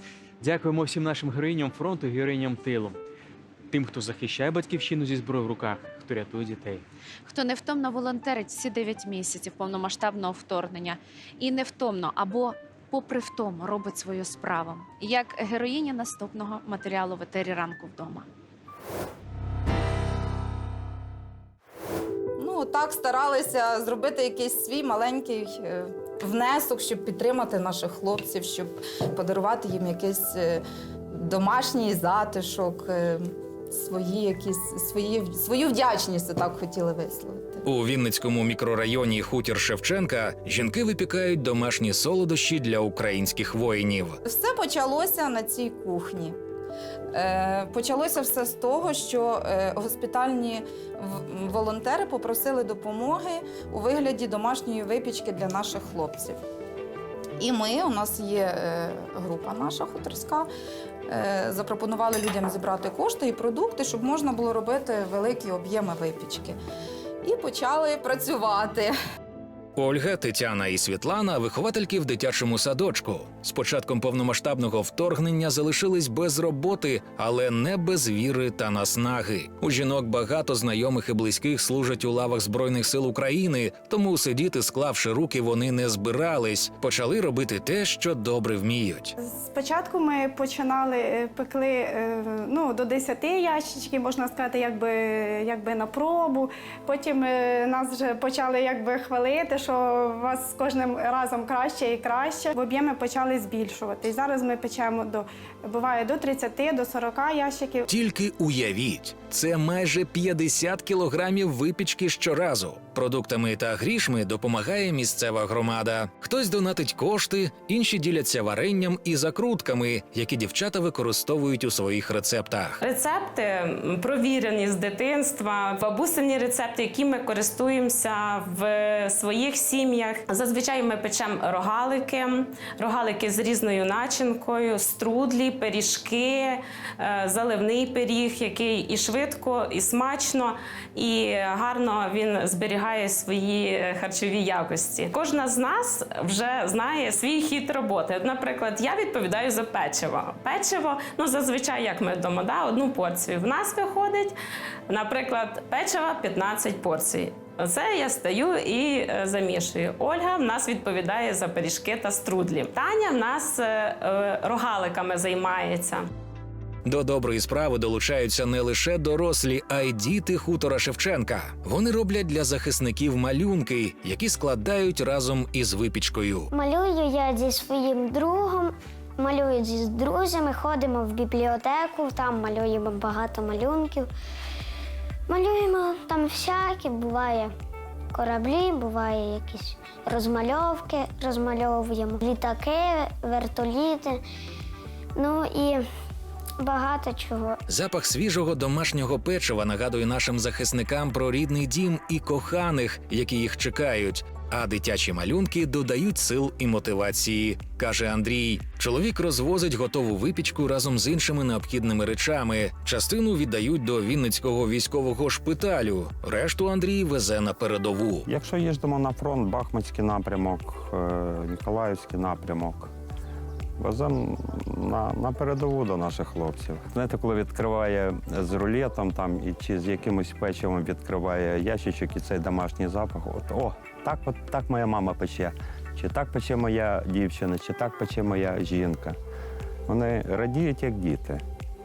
Дякуємо всім нашим героїням фронту, героїням тилу, тим, хто захищає батьківщину зі зброєю в руках, хто рятує дітей. Хто невтомно волонтерить всі 9 місяців повномасштабного вторгнення і невтомно або попри втому робить свою справу, як героїня наступного матеріалу в етері ранку вдома. Ну так старалися зробити якийсь свій маленький е, внесок, щоб підтримати наших хлопців, щоб подарувати їм якийсь е, домашній затишок, е, свої якісь свої свою вдячність так хотіли висловити. У Вінницькому мікрорайоні Хутір Шевченка жінки випікають домашні солодощі для українських воїнів. Все почалося на цій кухні. Е, Почалося все з того, що е, госпітальні волонтери попросили допомоги у вигляді домашньої випічки для наших хлопців. І ми, у нас є е, група наша хуторська, запропонували людям зібрати кошти і продукти, щоб можна було робити великі об'єми випічки. І почали працювати. Ольга, Тетяна і Світлана виховательки в дитячому садочку. З початком повномасштабного вторгнення залишились без роботи, але не без віри та наснаги. У жінок багато знайомих і близьких служать у лавах збройних сил України, тому сидіти, склавши руки, вони не збирались. Почали робити те, що добре вміють. Спочатку ми починали е, пекли е, ну, до 10 ящичків, можна сказати, якби, якби на пробу. Потім е, нас вже почали якби хвалити, що у вас з кожним разом краще і краще. В об'єми почали збільшувати. І зараз ми печемо до буває до 30, до 40 ящиків. Тільки уявіть, це майже 50 кілограмів випічки щоразу. Продуктами та грішми допомагає місцева громада. Хтось донатить кошти, інші діляться варенням і закрутками, які дівчата використовують у своїх рецептах. Рецепти провірені з дитинства, бабусині рецепти, які ми користуємося в своїх сім'ях. Зазвичай ми печемо рогалики, рогалики з різною начинкою, струдлі, пиріжки, е, заливний пиріг, який і швидко, і смачно, і гарно він зберігає свої е, харчові якості. Кожна з нас вже знає свій хід роботи. От, Наприклад, я відповідаю за печиво. Печиво, ну зазвичай, як ми вдома, да, одну порцію. В нас виходить, наприклад, печива 15 порцій. Це я стаю і е, замішую. Ольга в нас відповідає за пиріжки та струдлі. Таня в нас е, рогаликами займається. До доброї справи долучаються не лише дорослі, а й діти хутора Шевченка. Вони роблять для захисників малюнки, які складають разом із випічкою. Малюю я зі своїм другом, малюю зі друзями, ходимо в бібліотеку, там малюємо багато малюнків. Малюємо там всякі, буває кораблі, буває якісь розмальовки, розмальовуємо літаки, вертоліти. Ну і багато чого. Запах свіжого домашнього печива нагадує нашим захисникам про рідний дім і коханих, які їх чекають. А дитячі малюнки додають сил і мотивації, каже Андрій. Чоловік розвозить готову випічку разом з іншими необхідними речами. Частину віддають до Вінницького військового шпиталю. Решту Андрій везе на передову. Якщо їздимо на фронт, Бахмутський напрямок, е, Ніколаївський напрямок, веземо на, на передову до наших хлопців. Знаєте, коли відкриває з рулетом там і чи з якимось печивом відкриває ящичок і цей домашній запах, от о, так, от так моя мама пече, чи так пече моя дівчина, чи так пече моя жінка. Вони радіють, як діти.